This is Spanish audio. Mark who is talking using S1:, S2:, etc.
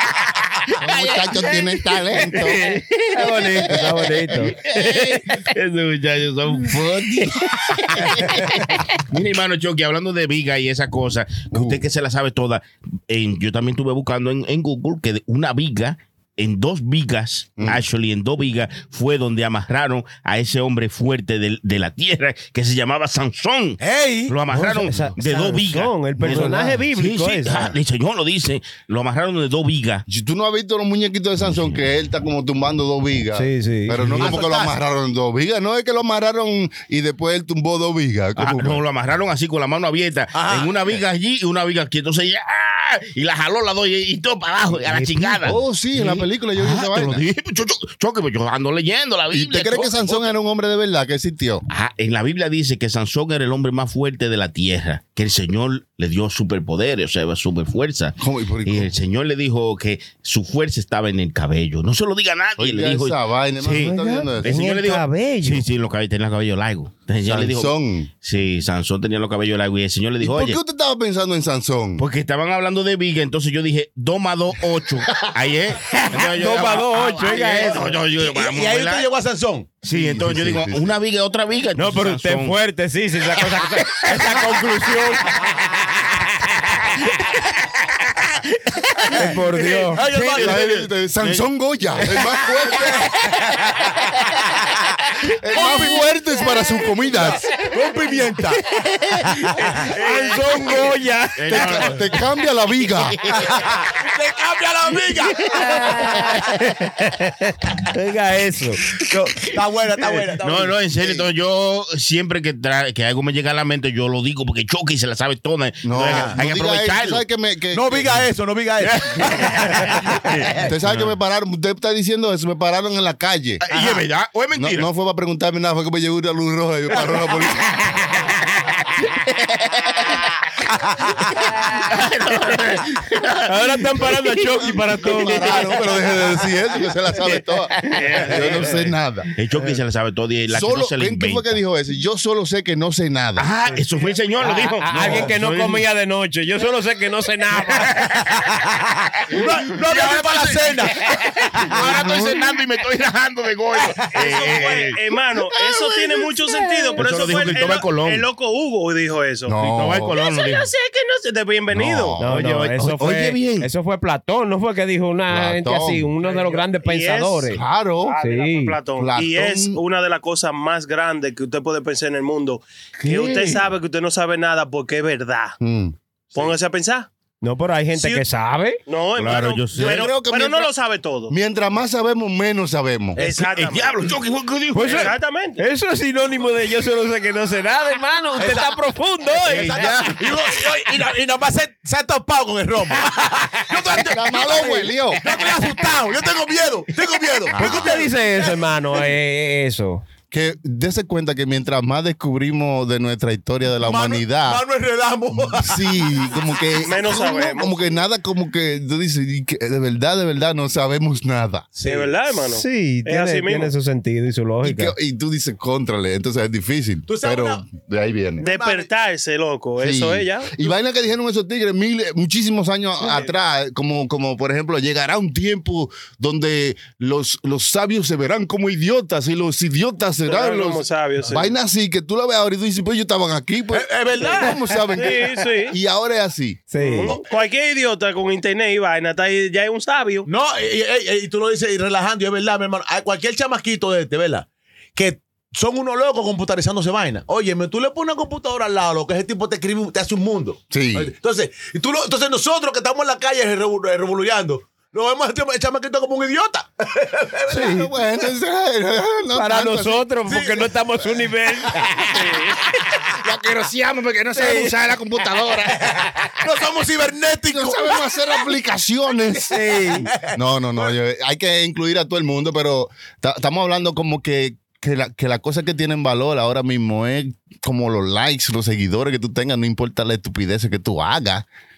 S1: Los muchachos tienen Este talento.
S2: Está bonito, está bonito.
S1: eh.
S3: Esos muchachos son funny. Mira, hermano Chucky, hablando de viga y esa cosa,
S1: Uh.
S3: que usted que se la sabe toda, en- yo también estuve buscando en, en Google que de- una viga. eh, en dos vigas,
S1: Mm.
S3: actually en dos vigas, fue donde amarraron a ese hombre fuerte del- de, la tierra que se llamaba Sansón. Lo amarraron
S4: No, Sa-
S3: de dos
S4: Sansón,
S3: vigas.
S4: el personaje
S3: Sí,
S4: bíblico
S3: sí,
S4: es.
S3: ah, el Señor lo dice, lo amarraron de dos vigas.
S1: Si tú no has visto los muñequitos de Sansón, que él está como tumbando dos vigas.
S4: Sí, sí.
S1: Pero no
S3: Sí. Ah,
S1: como que lo
S3: Azotazo.
S1: amarraron en dos vigas, no es que lo amarraron y después él tumbó dos vigas.
S3: Ah,
S1: ¿Cómo fue?
S3: no, lo amarraron así con la mano abierta, en una viga allí y una viga aquí. Entonces ella, ¡ah! y la jaló la doy y, y todo para abajo, a la chingada.
S1: Oh, sí, en la película yo vi esa
S3: Ah, te lo
S1: vaina.
S3: dije, pues, yo, yo- choque, pues, yo ando leyendo la
S1: ¿Y
S3: Biblia.
S1: usted cree que
S3: todo.
S1: Sansón era un hombre de verdad que existió?
S3: Ajá, en la Biblia dice que Sansón era el hombre más fuerte de la tierra, que el Señor le dio superpoderes, o sea, superfuerza.
S1: ¿Cómo y por qué?
S3: Y el Señor le dijo que su fuerza estaba en el cabello. No se lo diga a nadie.
S1: Oiga
S3: le dijo,
S1: esa vaina, hermano,
S3: Sí.
S1: ¿no está viendo eso?
S3: El Señor
S4: En
S3: le
S4: el
S3: dijo,
S4: cabello.
S3: Sí, sí, los cabellos, tenía los cabellos largos. Entonces, el Señor le dijo-
S1: Sansón.
S3: sí, Sansón tenía los cabellos largos. Y el Señor le dijo,
S1: ¿Por
S3: oye,
S1: qué usted estaba pensando en Sansón?
S3: porque estaban hablando de Viga, entonces yo dije, 2 más 2, 8. Ahí es. Entonces yo
S4: Dos más dos,
S3: ah,
S4: ocho,
S3: ahí
S4: oiga
S3: es.
S4: eso.
S3: No, yo- yo- vamos,
S5: Y ahí
S3: ¿verdad?
S5: usted llegó a Sansón.
S3: Sí, entonces yo
S1: sí,
S3: digo,
S1: sí,
S3: una viga, otra viga.
S4: No, pero
S3: entonces
S4: usted
S3: Sansón-
S4: fuerte, sí, sí, esa cosa, esa conclusión. Ay, por Dios.
S5: Ay,
S1: Sí,
S5: hermano,
S1: la gente, Sansón Goya, el más fuerte. El más fuerte es para sus comidas.
S5: Con pimienta.
S4: Sansón Goya.
S1: Te, ca- te cambia la viga.
S5: ¡Te cambia la amiga!
S4: Oiga eso.
S5: No, está buena, está buena. Está
S3: Eh, No,
S5: buena.
S3: no, en serio. Entonces yo siempre que, tra- que algo me llega a la mente, yo lo digo porque choque y se la sabe toda. Entonces,
S1: No,
S3: hay, que- hay
S1: no
S3: que
S1: diga eso,
S3: aprovecharlo.
S1: ¿sabe que me- que-
S5: No diga eso, no diga eso.
S1: Usted sabe que me pararon, usted está diciendo eso, me pararon en la calle.
S3: Y es verdad, o es
S1: No,
S3: mentira.
S1: no fue para preguntarme nada, fue que me llegó una luz roja y me paró la policía.
S4: Ahora están parando a Chucky para todo.
S1: Me pararon, pero deje de decir eso, que se la sabe toda. Yo no sé nada.
S3: El choque se la sabe toda y la que
S1: Solo,
S3: no se le
S1: ¿quién- ¿Qué fue
S3: inventa.
S1: que dijo eso? Yo solo sé que no sé nada.
S3: Ah, eso fue el señor, lo dijo.
S4: A- a- ah, alguien que no
S3: soy-
S4: comía de noche. Yo solo sé que no cenaba.
S5: No, no había para la cena.
S3: Ahora estoy cenando y me estoy rajando de goyo. Eh,
S6: Eso fue,
S3: eh, eh,
S6: hermano, eso tiene mucho sentido.
S3: Eso
S6: Pero eso,
S3: lo dijo
S6: fue el,
S3: Cristóbal
S6: el-
S3: Colón.
S6: el loco Hugo dijo eso.
S3: Cristóbal Colón lo
S6: Eso
S3: dijo.
S6: yo sé que no sé. De bienvenido.
S1: No,
S4: oye,
S3: no,
S4: eso
S3: oye,
S4: fue,
S3: oye bien.
S4: Eso fue Platón, no fue que dijo una
S1: Platón.
S4: gente así, uno de los grandes
S6: Y es-
S4: pensadores.
S1: Claro.
S6: Ah,
S4: Sí.
S6: Platón.
S1: Platón.
S6: Y es una de las cosas más grandes que usted puede pensar en el mundo.
S4: ¿Qué?
S6: Que usted sabe que usted no sabe nada porque es verdad.
S1: Mm.
S6: Póngase a pensar.
S4: No, pero hay gente
S6: Sí.
S4: que sabe.
S6: No,
S3: Claro,
S6: hermano,
S3: yo sé.
S6: Pero,
S1: Yo creo que
S6: pero no
S1: mientras-
S6: lo sabe todo.
S1: Mientras más sabemos, menos sabemos.
S3: El
S6: Exactamente.
S3: diablo, choque, fue que dijo.
S4: Pues,
S6: Exactamente.
S4: Eso es sinónimo de yo solo sé que no sé nada, hermano. Usted está profundo hoy.
S5: Y, y- y no- y nomás se, se ha topado con el romo. Yo estoy,
S1: La malo huelió.
S5: yo estoy asustado, yo tengo miedo, tengo miedo.
S1: Ah.
S4: ¿Por qué usted dice eso, hermano? Eh, eso.
S1: Que dése cuenta que mientras más descubrimos de nuestra historia de la
S5: Mano-
S1: humanidad, Mm.
S5: Mano enredamos.
S1: sí, como que
S6: Menos
S1: no, no,
S6: sabemos.
S1: como que nada, como que tú dices, y que de verdad, de verdad no sabemos nada.
S3: Eh,
S6: De verdad, hermano.
S4: Sí,
S6: Es
S4: tiene,
S6: así mismo.
S4: tiene su sentido y su
S1: Y,
S4: lógica.
S1: que- y tú dices, contrale, entonces es difícil.
S5: Tú sabes
S1: Pero
S5: una-
S1: de ahí viene.
S6: Despertarse, loco. Eso
S1: Sí.
S6: es ya.
S1: Y vaina que dijeron esos tigres mil, muchísimos años atrás, como, como por ejemplo, llegará un tiempo donde los, los sabios se verán como idiotas y los idiotas serán
S6: Serán
S1: los
S6: como sabios, sí.
S1: Vaina así que tú la ves ahora y tú dices, pues ellos estaban aquí. Pues,
S5: Es- es verdad.
S1: ¿Cómo saben? que-
S6: Sí, sí.
S1: Y ahora es así.
S4: Sí.
S6: Cualquier idiota con internet y vaina está ahí, ya es un sabio.
S5: No, y, y- y tú lo dices y relajando, y es verdad, mi hermano. Hay cualquier chamaquito de este, ¿verdad? Que son unos locos computarizándose vaina. Óyeme, tú le pones una computadora al lado, lo que ese tipo te escribe, un- te hace un mundo.
S1: Sí.
S5: Entonces, y tú lo- entonces nosotros que estamos en la calle revo- revoluleando, lo vemos al chama- al chamaquito como un idiota.
S1: Pero bueno, es- no
S4: Para
S1: tanto así.
S4: nosotros, porque no estamos a su nivel.
S3: La querosiamos porque no sabemos usar la computadora.
S5: no somos cibernéticos.
S1: No sabemos hacer aplicaciones. No, no, no. yo- hay que incluir a todo el mundo, pero ta- estamos hablando como que, que, la, que las cosas que tienen valor ahora mismo es como los likes, los seguidores que tú tengas, no importa la estupidez que tú hagas.